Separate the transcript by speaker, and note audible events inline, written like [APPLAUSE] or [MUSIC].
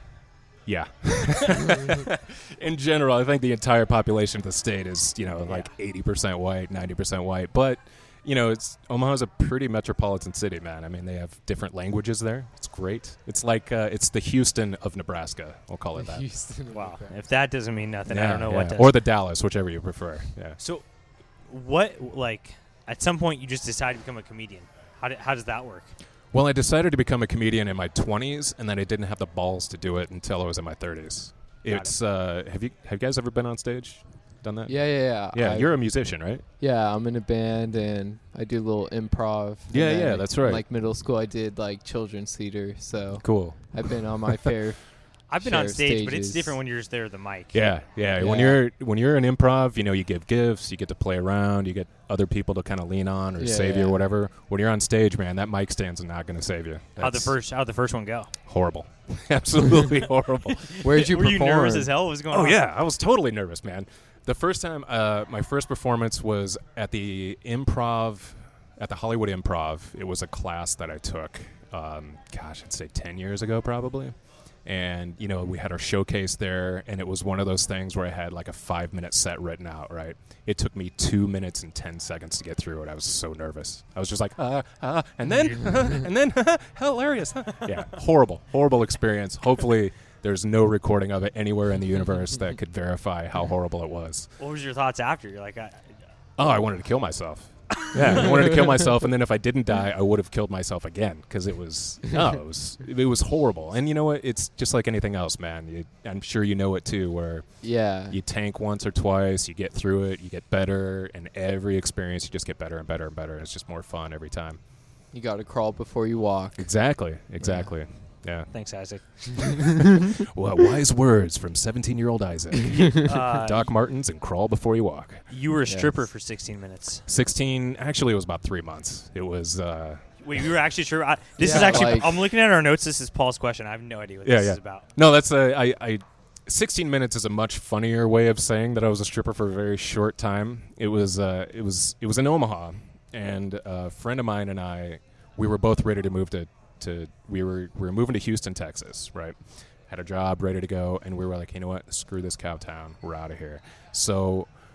Speaker 1: [LAUGHS]
Speaker 2: yeah. in general, I think the entire population of the state is you know like eighty percent white, ninety percent white. But you know, it's Omaha's a pretty metropolitan city, man. I mean, they have different languages there. It's great. It's like uh, it's the Houston of Nebraska. I'll call it that.
Speaker 3: Houston.
Speaker 1: Wow. If that doesn't mean nothing, I
Speaker 2: Yeah,
Speaker 1: don't know
Speaker 2: yeah.
Speaker 1: what does.
Speaker 2: or the Dallas, whichever you prefer. Yeah.
Speaker 1: so, what like at some point you just decide to become a comedian? How, did, how does that work?
Speaker 2: Well, I decided to become a comedian in my 20s, and then I didn't have the balls to do it until I was in my 30s. It's uh, have you have you guys ever been on stage, done that?
Speaker 3: Yeah, yeah, yeah.
Speaker 2: yeah.
Speaker 3: I-
Speaker 2: you're a musician, right?
Speaker 3: Yeah, I'm in a band and I do a little improv. and
Speaker 2: Yeah,
Speaker 3: then
Speaker 2: yeah, that's right.
Speaker 3: Like middle school, I did like children's theater, so
Speaker 2: Cool. [LAUGHS]
Speaker 3: I've been on my fair
Speaker 1: I've been
Speaker 3: share
Speaker 1: on stage, but it's
Speaker 3: stages.
Speaker 1: different when you're just there at the mic.
Speaker 2: Yeah, yeah, When
Speaker 3: Yeah.
Speaker 2: you're when you're an improv, you know, you give gifts, you get to play around, you get other people to kind of lean on or
Speaker 3: Yeah,
Speaker 2: save you
Speaker 3: yeah.
Speaker 2: or whatever. When you're on stage, man, that mic stand's not going to save you.
Speaker 1: How'd the
Speaker 2: That's
Speaker 1: first how'd the first one go?
Speaker 2: horrible, [LAUGHS]
Speaker 3: [LAUGHS]
Speaker 2: absolutely horrible.
Speaker 3: Where'd you
Speaker 1: Were you nervous
Speaker 3: perform?
Speaker 1: as hell? What was going
Speaker 2: oh
Speaker 1: on?
Speaker 2: yeah, I was totally nervous, man. The first time, uh, my first performance was at the improv, at the Hollywood Improv. It was a class that I took, um, gosh, I'd say ten years ago probably. And you know, we had our showcase there, and it was one of those things where I had like a five minute set written out. Right, it took me two minutes and ten seconds to get through it. I was so nervous. I was just like, uh, uh, and then, [LAUGHS] and then, hilarious. [LAUGHS] huh? Yeah, horrible, horrible experience. Hopefully. There's no recording of it anywhere in the universe that could verify how horrible it was.
Speaker 1: What was your thoughts after? You're like, I,
Speaker 2: Oh, I wanted to kill myself. Yeah, I wanted to kill myself, and then if I didn't die, I would have killed myself again because it was no, it was it was horrible. And you know what? It's just like anything else, man. You, I'm sure you know it too, where
Speaker 3: Yeah.
Speaker 2: you tank once or twice, you get through it, you get better, and every experience you just get better and better and better, and it's just more fun every time.
Speaker 3: You got to crawl before you walk.
Speaker 2: Exactly, exactly. Yeah.
Speaker 1: thanks, Isaac.
Speaker 2: Well, wise words from 17-year-old Isaac,
Speaker 1: Uh,
Speaker 2: Doc Martens, and crawl before you walk.
Speaker 1: you were a stripper for 16 minutes.
Speaker 2: 16 actually it was about three months it was uh
Speaker 1: Wait, you were actually sure. I, this is
Speaker 3: Yeah,
Speaker 1: actually.
Speaker 3: like-
Speaker 1: I'm looking at our notes. This is Paul's question. I have no idea what
Speaker 2: yeah
Speaker 1: this
Speaker 2: yeah
Speaker 1: is about.
Speaker 2: no that's a I, I 16 minutes is a much funnier way of saying that i was a stripper for a very short time it was uh it was it was in omaha and a friend of mine and i we were both ready to move to to we were we were moving to houston texas right had a job ready to go and we were like you know what screw this cow town we're out of here so